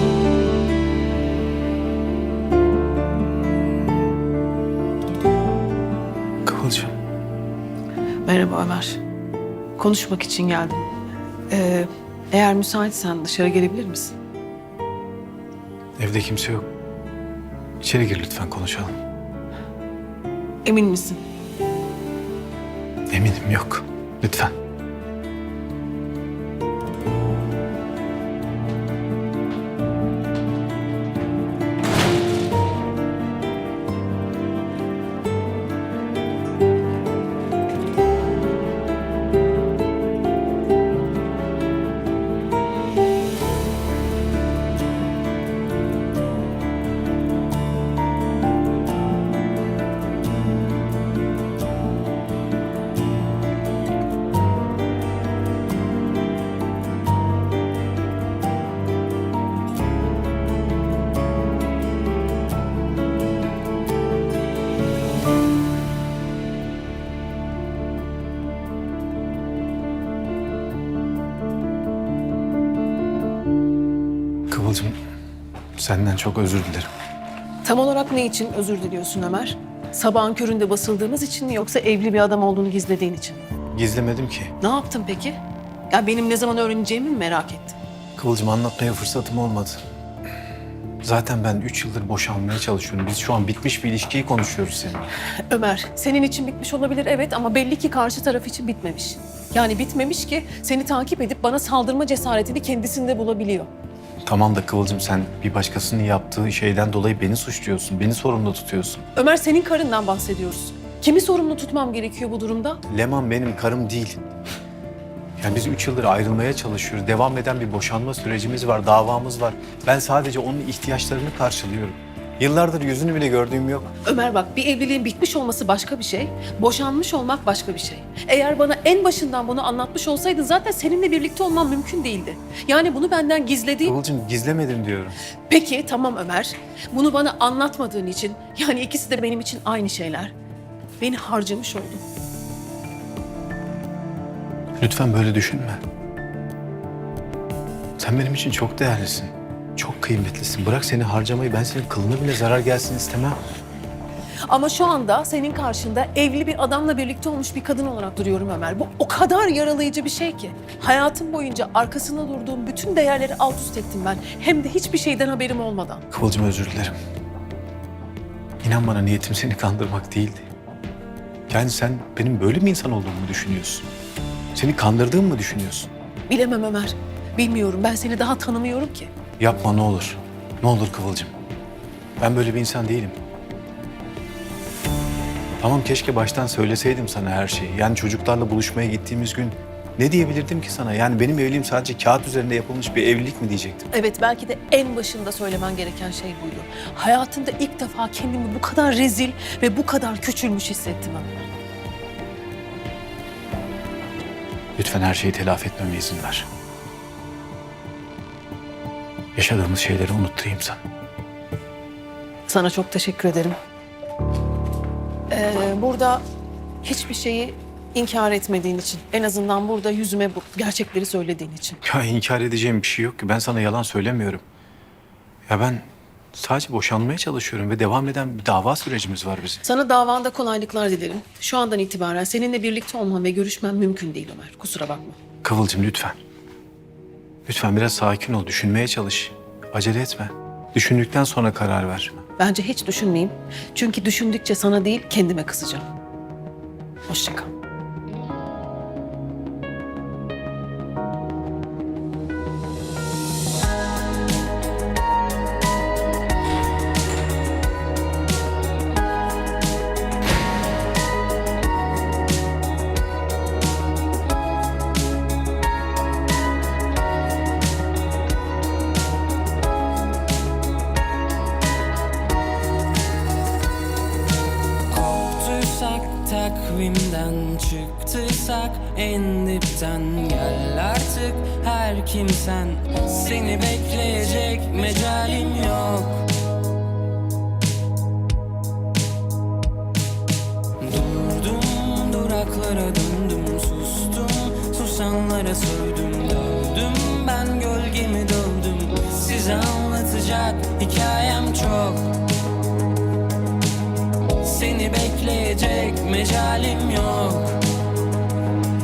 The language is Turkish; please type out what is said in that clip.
Merhaba Ömer. Konuşmak için geldim. Ee, eğer müsaitsen dışarı gelebilir misin? Evde kimse yok. İçeri gir lütfen konuşalım. Emin misin? Eminim yok. Lütfen. Senden çok özür dilerim. Tam olarak ne için özür diliyorsun Ömer? Sabahın köründe basıldığımız için mi yoksa evli bir adam olduğunu gizlediğin için? Gizlemedim ki. Ne yaptın peki? Ya benim ne zaman öğreneceğimi mi merak ettin? Kıvılcım anlatmaya fırsatım olmadı. Zaten ben üç yıldır boşanmaya çalışıyorum. Biz şu an bitmiş bir ilişkiyi konuşuyoruz seninle. Ömer, senin için bitmiş olabilir evet ama belli ki karşı taraf için bitmemiş. Yani bitmemiş ki seni takip edip bana saldırma cesaretini kendisinde bulabiliyor. Tamam da Kıvılcım sen bir başkasının yaptığı şeyden dolayı beni suçluyorsun. Beni sorumlu tutuyorsun. Ömer senin karından bahsediyoruz. Kimi sorumlu tutmam gerekiyor bu durumda? Leman benim karım değil. Yani biz üç yıldır ayrılmaya çalışıyoruz. Devam eden bir boşanma sürecimiz var, davamız var. Ben sadece onun ihtiyaçlarını karşılıyorum. Yıllardır yüzünü bile gördüğüm yok. Ömer bak bir evliliğin bitmiş olması başka bir şey, boşanmış olmak başka bir şey. Eğer bana en başından bunu anlatmış olsaydın zaten seninle birlikte olmam mümkün değildi. Yani bunu benden gizlediğin... Kıvılcım gizlemedim diyorum. Peki tamam Ömer, bunu bana anlatmadığın için, yani ikisi de benim için aynı şeyler. Beni harcamış oldun. Lütfen böyle düşünme. Sen benim için çok değerlisin. Çok kıymetlisin. Bırak seni harcamayı. Ben senin kılına bile zarar gelsin istemem. Ama şu anda senin karşında evli bir adamla birlikte olmuş bir kadın olarak duruyorum Ömer. Bu o kadar yaralayıcı bir şey ki. Hayatım boyunca arkasında durduğum bütün değerleri alt üst ettim ben. Hem de hiçbir şeyden haberim olmadan. Kıvılcım özür dilerim. İnan bana niyetim seni kandırmak değildi. Yani sen benim böyle bir insan olduğumu düşünüyorsun. Seni kandırdığımı mı düşünüyorsun? Bilemem Ömer. Bilmiyorum. Ben seni daha tanımıyorum ki. Yapma ne olur. Ne olur Kıvılcım. Ben böyle bir insan değilim. Tamam keşke baştan söyleseydim sana her şeyi. Yani çocuklarla buluşmaya gittiğimiz gün ne diyebilirdim ki sana? Yani benim evliliğim sadece kağıt üzerinde yapılmış bir evlilik mi diyecektim? Evet belki de en başında söylemen gereken şey buydu. Hayatımda ilk defa kendimi bu kadar rezil ve bu kadar küçülmüş hissettim Ömer. Lütfen her şeyi telafi etmeme izin ver. Yaşadığımız şeyleri unutturayım sana. Sana çok teşekkür ederim. Ee, burada hiçbir şeyi inkar etmediğin için, en azından burada yüzüme bu gerçekleri söylediğin için. Ya inkar edeceğim bir şey yok ki. Ben sana yalan söylemiyorum. Ya ben sadece boşanmaya çalışıyorum ve devam eden bir dava sürecimiz var bizim. Sana davanda kolaylıklar dilerim. Şu andan itibaren seninle birlikte olmam ve görüşmem mümkün değil Ömer. Kusura bakma. Kıvılcım lütfen. Lütfen biraz sakin ol. Düşünmeye çalış. Acele etme. Düşündükten sonra karar ver. Bence hiç düşünmeyeyim. Çünkü düşündükçe sana değil kendime kızacağım. Hoşça kal. Çıktıysak en dipten gel artık. Her kimsen Seni bekleyecek mecalim yok. Durdum duraklara döndüm sustum. Susanlara sövdüm dövdüm. Ben gölgemi dövdüm. Size anlatacak hikayem çok. Seni bekleyecek mecalim yok